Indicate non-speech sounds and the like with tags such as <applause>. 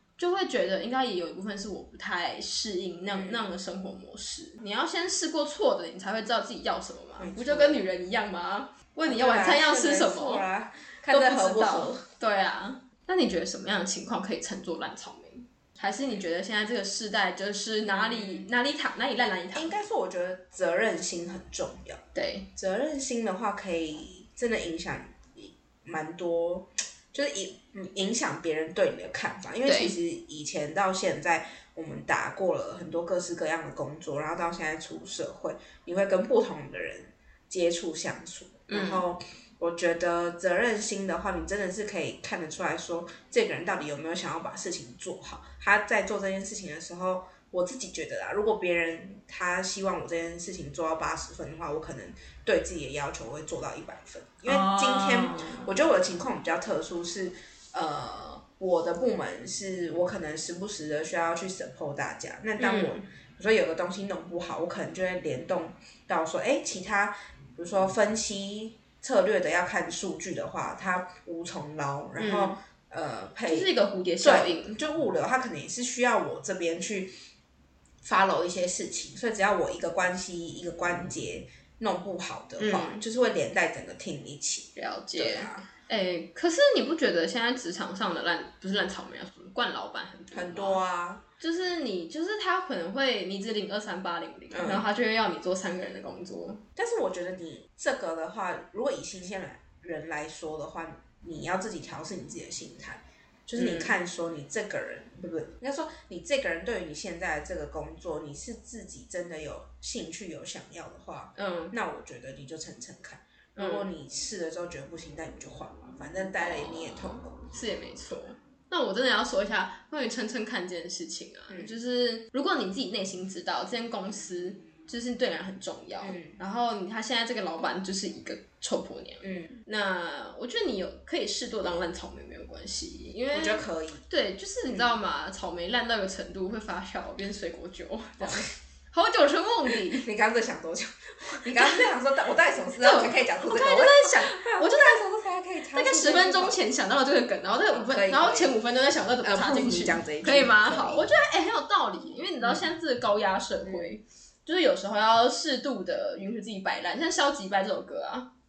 就会觉得应该也有一部分是我不太适应那样、嗯那样的生活模式。你要先试过错的，你才会知道自己要什么嘛没，错不就跟女人一样吗？问你要要晚餐要吃什错么，啊，看都这合知不道合。。对啊，那你觉得什么样的情况可以称作烂草莓？还是你觉得现在这个世代就是哪里哪里躺哪里烂哪里嗯躺？应该说，我觉得责任心很重要。对，责任心的话，可以真的影响你蛮多，就是影嗯影响别人对你的看法。因为对其实以前到现在，我们打过了很多各式各样的工作，然后到现在出社会，你会跟不同的人接触相处，嗯然后。我觉得责任心的话，你真的是可以看得出来说，这个人到底有没有想要把事情做好。他在做这件事情的时候，我自己觉得啦，如果别人他希望我这件事情做到八十分的话，我可能对自己的要求会做到一百分。因为今天哦我觉得我的情况比较特殊是，呃，我的部门是我可能时不时的需要去 support 大家。那当我、嗯比如说有个东西弄不好，我可能就会联动到说，哎，其他比如说分析策略的要看数据的话，它无从捞，然后、呃嗯就配是一个蝴蝶效对，应。就物流，它可能也是需要我这边去 follow 一些事情，所以只要我一个关系一个关节弄不好的话，嗯就是会连带整个 team 一起。了对解。啊，哎、可是你不觉得现在职场上的烂不是烂草莓啊，什么惯老板很多吗很多，啊，就是你就是他可能会你只领二三八零零，嗯然后他就会要你做三个人的工作，但是我觉得你这个的话，如果以新鲜人人来说的话，你要自己调试你自己的心态。就是你嗯看说你这个人，不不，应该说你这个人对于你现在的这个工作，你是自己真的有兴趣有想要的话，嗯，那我觉得你就撑撑看。嗯如果你试了之后觉得不行，那你就换嘛，反正待了你也痛苦。是也没错。那我真的要说一下关于撑撑看这件事情啊，嗯就是如果你自己内心知道这间公司就是对人很重要，嗯然后你他现在这个老板就是一个臭婆娘，嗯，那我觉得你有可以适度当烂草莓没有关系，因为我觉得可以。对，就是你知道吗？嗯草莓烂到一个程度会发酵变水果酒，哦这样好酒成瓮 <laughs> 底。你刚刚在想多久？你刚刚在想说，我到底什么时候才可以讲出我这个？刚才就我在想，我就到底什么时候才可以插大概出十哦这分句钟话前想到了这个梗，然后这五可分，以然后可以前五分钟在想到怎么呃插不进如你去，讲这一句可以吗？可以嗯好，我觉得哎、很有道理，因为你知道现在这个高压社会，就是有时候要适度的允许自己摆烂，像《消极摆》这首歌啊，